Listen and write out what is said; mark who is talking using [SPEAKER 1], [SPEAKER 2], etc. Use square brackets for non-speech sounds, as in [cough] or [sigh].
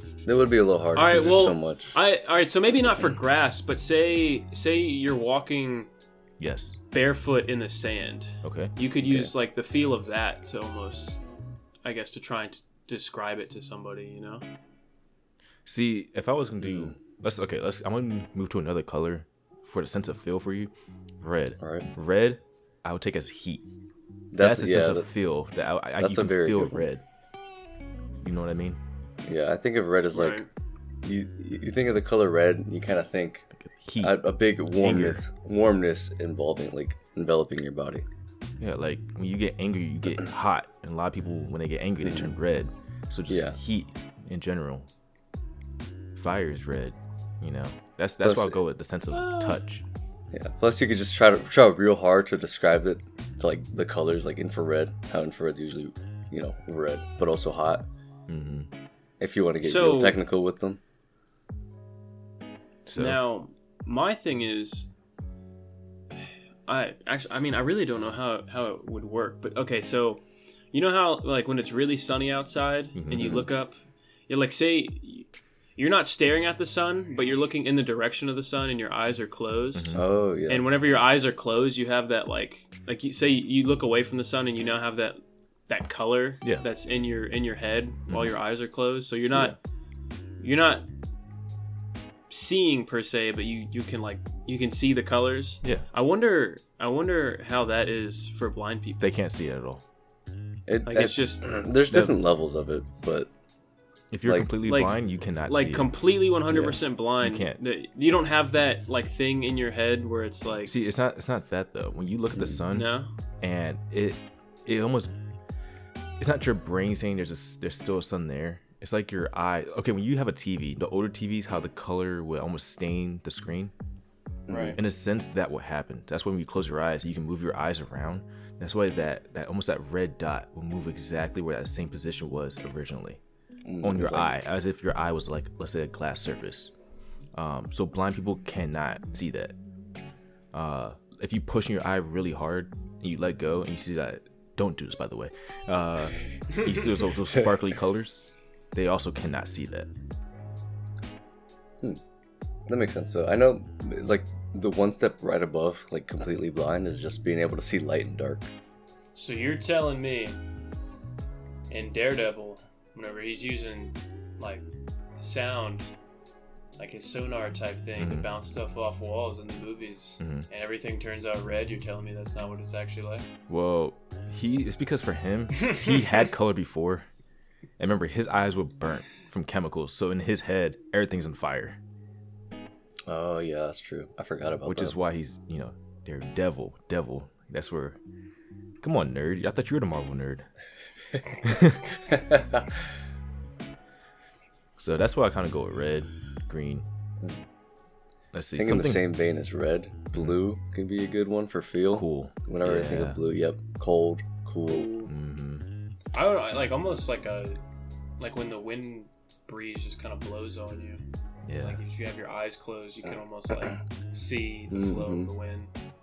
[SPEAKER 1] That would be a little hard.
[SPEAKER 2] All right,
[SPEAKER 1] because
[SPEAKER 2] well,
[SPEAKER 1] there's so much.
[SPEAKER 2] I all right. So maybe not for grass, but say say you're walking
[SPEAKER 3] Yes.
[SPEAKER 2] barefoot in the sand.
[SPEAKER 3] Okay.
[SPEAKER 2] you could use like the feel of that to almost i guess to try and t- describe it to somebody you know
[SPEAKER 3] See, if I was gonna do, let's okay, let's. I'm gonna move to another color for the sense of feel for you. Red.
[SPEAKER 1] All right.
[SPEAKER 3] Red, I would take as heat.
[SPEAKER 1] That's,
[SPEAKER 3] That's, a
[SPEAKER 1] yeah.
[SPEAKER 3] sense
[SPEAKER 1] that-
[SPEAKER 3] of feel that I, I
[SPEAKER 1] that's
[SPEAKER 3] you
[SPEAKER 1] a
[SPEAKER 3] can
[SPEAKER 1] very
[SPEAKER 3] feel
[SPEAKER 1] good one.
[SPEAKER 3] red. You know what I mean?
[SPEAKER 1] yeah, I think of red as like
[SPEAKER 2] Right.
[SPEAKER 1] you. You think of the color red, and you kind of think
[SPEAKER 3] Heat.
[SPEAKER 1] a, a big warmness, warmness involving like enveloping your body.
[SPEAKER 3] Yeah, like when you get angry, you get hot, and a lot of people when they get angry, they turn red. So just
[SPEAKER 1] Mm. Yeah.
[SPEAKER 3] heat in general. Fire is red. You know, that's that's why I
[SPEAKER 1] Plus-
[SPEAKER 3] go with the sense of
[SPEAKER 2] Uh.
[SPEAKER 3] touch.
[SPEAKER 1] Yeah. Plus, you could just try to try real hard to describe it to like the colors, like infrared. How infrared's usually, you know, red, but also hot.
[SPEAKER 3] hmm
[SPEAKER 1] If you want to get
[SPEAKER 2] So-
[SPEAKER 1] real technical with them,
[SPEAKER 3] So
[SPEAKER 2] now my thing is i actually i mean i really don't know how how it would work but okay so you know how like when it's really sunny outside and you
[SPEAKER 3] Mhm.
[SPEAKER 2] look up you're like say you you're not staring at the sun, but you're looking in the direction of the sun, and your eyes are closed.
[SPEAKER 1] Oh yeah.
[SPEAKER 2] And whenever your eyes are closed, you have that like like you say you look away from the sun, and you now have that that color
[SPEAKER 3] Yeah. Mm-hmm.
[SPEAKER 2] that's in your in your head while your eyes are closed. So you're not you're not seeing per se, but you you can like you can see the colors.
[SPEAKER 3] Yeah.
[SPEAKER 2] I wonder I wonder how that is for blind people.
[SPEAKER 3] They can't see it at all.
[SPEAKER 1] It-
[SPEAKER 2] Like it's
[SPEAKER 1] it-
[SPEAKER 2] just
[SPEAKER 1] [clears throat] there's different levels of it, but
[SPEAKER 3] If you're
[SPEAKER 1] Like-
[SPEAKER 3] completely
[SPEAKER 2] like-
[SPEAKER 3] blind, you cannot
[SPEAKER 2] like
[SPEAKER 3] see.
[SPEAKER 2] completely 100% blind.
[SPEAKER 3] You can't.
[SPEAKER 2] The- you don't have that like thing in your head where it's like
[SPEAKER 3] it. See, it's not it's not that though. When you look at
[SPEAKER 1] Mm,
[SPEAKER 3] the sun
[SPEAKER 2] no.
[SPEAKER 3] and it it almost it's not your brain saying there's a s there's still a sun there. It's like your eye. Okay, when you have a TV, the older TVs, how the color will almost stain the screen.
[SPEAKER 2] Right.
[SPEAKER 3] in a sense that will happen that's when you close your eyes you can move your eyes around that's why that that almost that red dot will move exactly where that same position was originally on your eye as if your eye was like let's say a glass surface um, so blind people cannot see that uh, if you push your eye really hard and you let go and you see that don't do this by the way uh, you see those, those sparkly colors they also cannot see that
[SPEAKER 1] that makes sense. So I know, like the one step right above, like completely blind, is just being able to see light and dark.
[SPEAKER 2] So you're telling me in Daredevil, whenever he's using like sound, like his sonar type thing to
[SPEAKER 3] Mhm.
[SPEAKER 2] bounce stuff off walls in the movies,
[SPEAKER 3] Mhm.
[SPEAKER 2] and everything turns out red, you're telling me that's not what it's actually like?
[SPEAKER 3] Well, he it's because for him, he
[SPEAKER 1] [laughs]
[SPEAKER 3] had color before. And remember, his eyes were burnt from chemicals, so in his head, everything's on fire,
[SPEAKER 1] Oh yeah, that's true. I forgot about
[SPEAKER 3] which
[SPEAKER 1] that.
[SPEAKER 3] is
[SPEAKER 1] [laughs]
[SPEAKER 3] why he's you know they're devil, devil. That's where. Come on, nerd! I thought you were the Marvel nerd. So that's why I kind of go with red, green. Let's
[SPEAKER 1] I
[SPEAKER 3] see
[SPEAKER 1] think in the
[SPEAKER 3] something
[SPEAKER 1] same vein as red, blue can be a good one for feel.
[SPEAKER 3] cool.
[SPEAKER 1] Whenever I think
[SPEAKER 3] Yeah.
[SPEAKER 1] of blue, yep, cold, cool.
[SPEAKER 3] hmm
[SPEAKER 2] I don't know, like almost like a like when the wind breeze just kind of blows on you.
[SPEAKER 3] Yeah, Uh,
[SPEAKER 2] Like if you have your eyes closed, you can
[SPEAKER 3] [clears throat]
[SPEAKER 2] almost like see the flow of the wind.